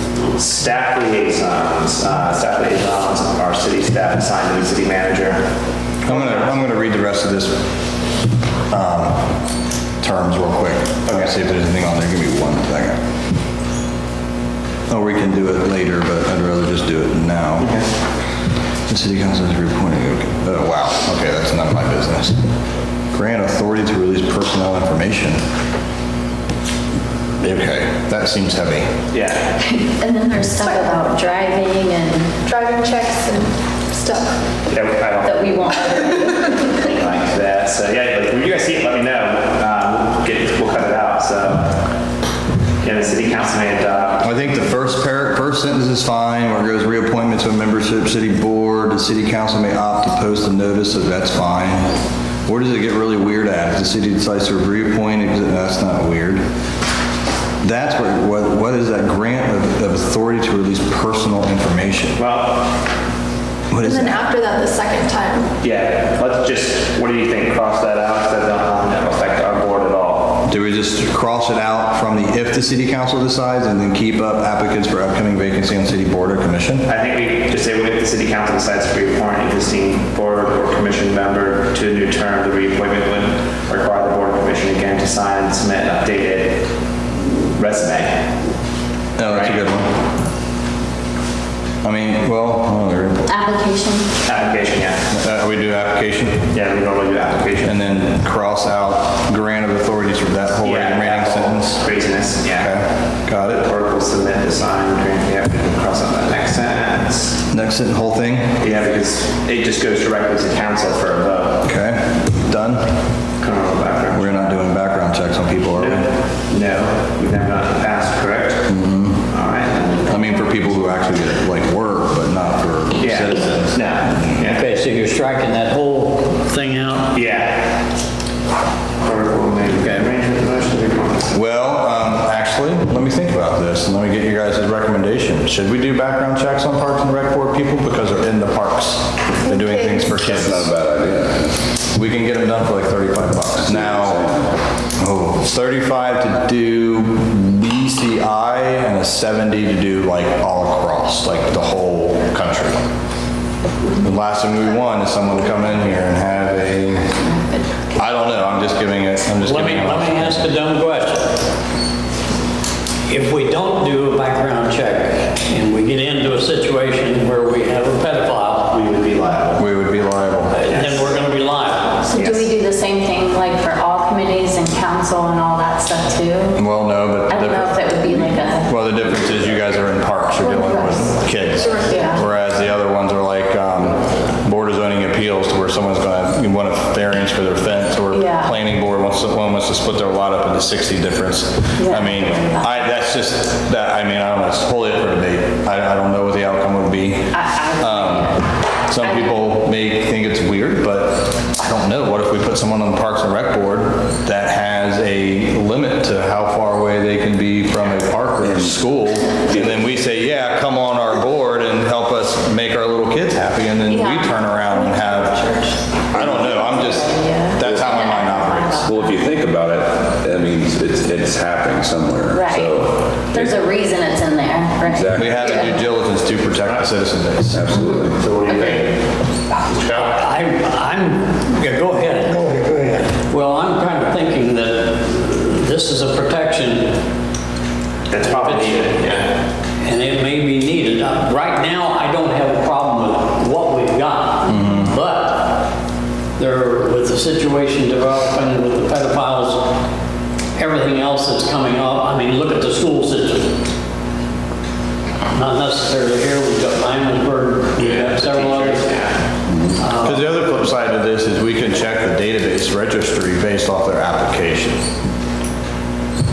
staff liaisons. Uh, Staff liaisons are city staff assigned to the city manager. I'm gonna, I'm gonna read the rest of this, um, terms real quick. Okay. See if there's anything on there, give me one second. Or we can do it later, but I'd rather just do it now. The city council is reporting, okay. oh, wow, okay, that's none of my business. Grant authority to release personnel information. Okay, that seems heavy. Yeah. And then there's stuff about driving and driving checks and stuff. Yeah, I don't- that we won't. like that. So yeah, like, when you guys see it, let me know. Um, we'll, get, we'll cut it out. So yeah, the city uh, council may adopt. I think the first par first sentence is fine, where it goes reappointment to a membership city board, the city council may opt to post a notice, so that's fine. Where does it get really weird at? If the city decides to reappoint, exi- that's not weird. That's what, what, what is that grant of, of authority to release personal information? Well, What And is then that? after that, the second time. yeah. Let's just. What do you think? Cross that out. So that don't um, affect our board at all. Do we just cross it out from the if the city council decides and then keep up applicants for upcoming vacancy on city board or commission? I think we just say if the city council decides to reappoint an existing board or commission member to a new term, the reappointment would require the board or commission again to sign and submit an updated resume. Oh, that's a good one. I mean, well, oh, there we go. Application, Application, yeah. Uh, we do application, Yeah, we normally do application. and then cross out grant of authorities for that whole Yeah, remaining that whole sentence. Craziness, yeah. Okay, got it. Or we'll submit the sign, grant, yeah, we can cross out that next sentence. Next sentence, whole thing, Yeah, because it just goes directly to council for a vote. okay, done. Criminal background. We're not doing background checks on people, are we? No, we've never done it in the past, correct? Mm-hmm. All right. then. I mean, for people who actually get, like, work, but not for Yeah. citizens. No, yeah. Okay, so you're striking that whole thing out? Yeah. Or we'll make an arrangement with the motion to appoint. Well, um, actually, let me think about this, and let me get you guys' recommendation. Should we do background checks on Parks and Rec Board people because they're in the parks? They're doing things for kids. Not a bad idea. We can get them done for like 35 bucks. Now, oh, 35 to do BCI and a 70 to do like all across, like the whole country. The last thing we want is someone to come in here and have a, I don't know, I'm just giving it, I'm just Let me, giving it. let me ask a dumb question. If we don't do a background check and we get into a situation where we have a pedophile, We would be liable. We would be liable. then we're gonna be liable. so do we do the same thing like for all committees and council and all that stuff too? Well, no, but the I don't know if difference, it would be like a, well, the difference is you guys are in parks, you're dealing with kids. yeah. Whereas the other ones are like um, board of zoning appeals to where someone's going to want a variance for their fence or Yeah. planning board wants, to- one wants to split their lot up into 60 difference. Yeah. I mean, I, that's just, that, I mean, I don't know, it's wholly up for debate. I, I don't know what the outcome would be. Um, Some people may think it's weird, but I don't know. What if we put someone on the Parks and Rec Board that has a limit to how far away they can be from a park or a school? And then we say, yeah, come on our board and help us make our little kids happy, and then Yeah. we turn around and have, I don't know, I'm just, that's how my mind operates. Well, if you think about it, I mean, it's, it's happening somewhere. So, Right. There's a reason it's in there, right? Exactly. We have to do diligence to protect the citizen base. absolutely. So what do you think? I, I'm, yeah, go ahead. Go ahead, go ahead. Well, I'm kind of thinking that this is a protection That's probably needed, yeah. and it may be needed. Uh, Right now, I don't have a problem with what we've got, Mm-hmm. but there, with the situation developing with the pedophiles, everything else that's coming up, I mean, look at the school system. Not necessarily here, we've got Lymansburg, we've got several others. Because the other flip side of this is we can check the database registry based off their application.